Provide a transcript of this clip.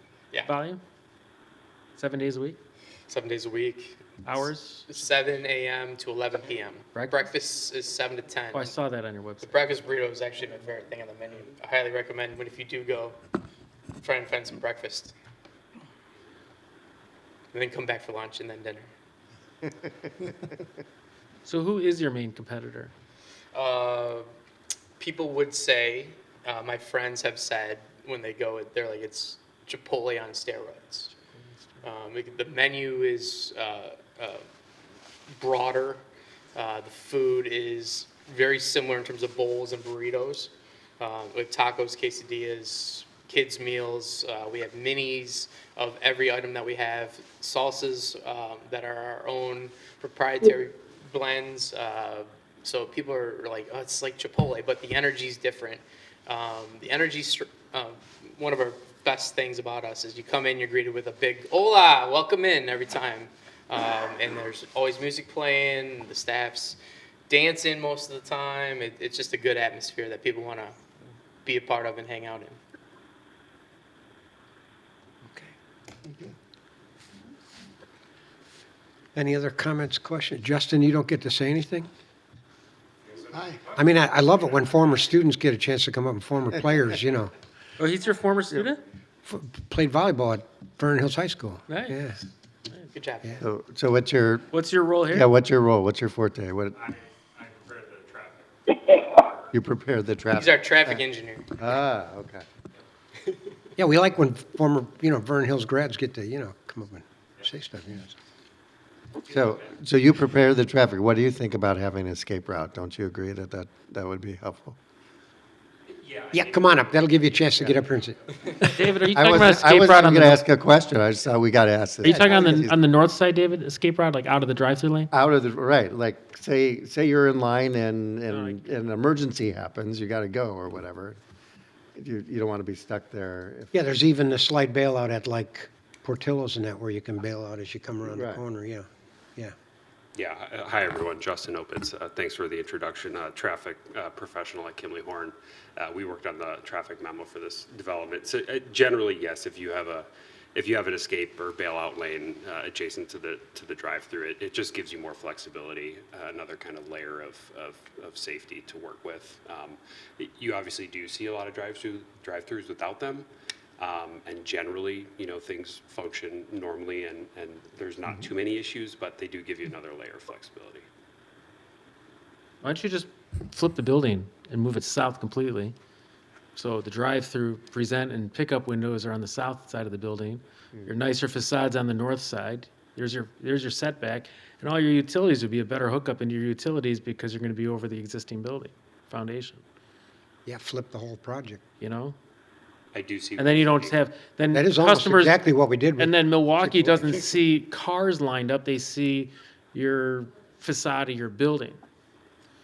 Yeah. Volume? Seven days a week? seven days a week, Hours? 7 a.m. to 11 p.m. Breakfast? Breakfast, is 7 to 10. Oh, I saw that on your the website. breakfast burrito is actually my favorite thing on the menu. I highly recommend when if you do go, try and find some breakfast, and then come back for lunch and then dinner. So who is your main competitor? Uh, people would say, uh, my friends have said when they go, they're like it's Chipotle on steroids. Um, it- the menu is uh, uh, broader. Uh, the food is very similar in terms of bowls and burritos, uh, with tacos, quesadillas, kids' meals. Uh, we have minis of every item that we have, salsas um, that are our own proprietary blends. Uh, so people are like, oh, it's like Chipotle, but the energy's different. Um, the energy, str- uh, one of our best things about us is you come in, you're greeted with a big "Hola, welcome in" every time, um, and there's always music playing, the staffs dancing most of the time. It, it's just a good atmosphere that people want to be a part of and hang out in. Any other comments, questions? Justin, you don't get to say anything? Hi. I mean, I, I love it when former students get a chance to come up and former players, you know. Oh, he's your former student? F- Played volleyball at Vernon Hills High School. Nice. Yeah. Good job. Yeah. So, so what's your, What's your role yeah, here? what's your role? What's your forte? What, I prefer the traffic. you prepare the He's our traffic? traffic engineer. Ah, okay. Yeah, we like when former, you know, Vernon Hills grads get to, you know, come up and say stuff, you know. So, so you prepare the traffic. What do you think about having an escape route? Don't you agree that that, that would be helpful? Yeah. I Yeah, think- come on up. That'll give you a chance to get up here and say, David, are you I talking about wasn't, I escape wasn't route on going the, to are ask a question. I just thought we got to ask this. you talking on the, on the north side, David? Escape route, like out of the drive-through lane? Out of the, right, like, say, say you're in line and, and an emergency happens, you got to go or whatever. You, you don't want to be stuck there. if- yeah, there's even a slight bailout at like Portillo's and that where you can bail out as you come around the Right. corner, yeah. Yeah. Yeah, uh, hi, everyone. Justin Opitz. Uh, Thanks for the introduction. Uh, Traffic uh, professional at Kimley Horn. Uh, We worked on the traffic memo for this development. So uh, generally, yes, if you have a, if you have an escape or bailout lane uh, adjacent to the, to the drive-through, it, it just gives you more flexibility, uh, another kind of layer of, of, of safety to work with. Um, y- You obviously do see a lot of drive-through, drive-throughs without them. Um, And generally, you know, things function normally and, and there's Mm-hmm. not too many issues, but they do give you another layer of flexibility. Why don't you just flip the building and move it south completely? So the drive-through, present and pickup windows are on the south side of the building. Hmm. Your nicer facade's on the north side. There's your, there's your setback. And all your utilities would be a better hookup into your utilities because you're going to be over the existing building, foundation, Yeah, flip the whole project. you know? I do see. And then you don't have, then That is almost customers. exactly what we did with And then Milwaukee doesn't see cars lined up, they see your facade of your building.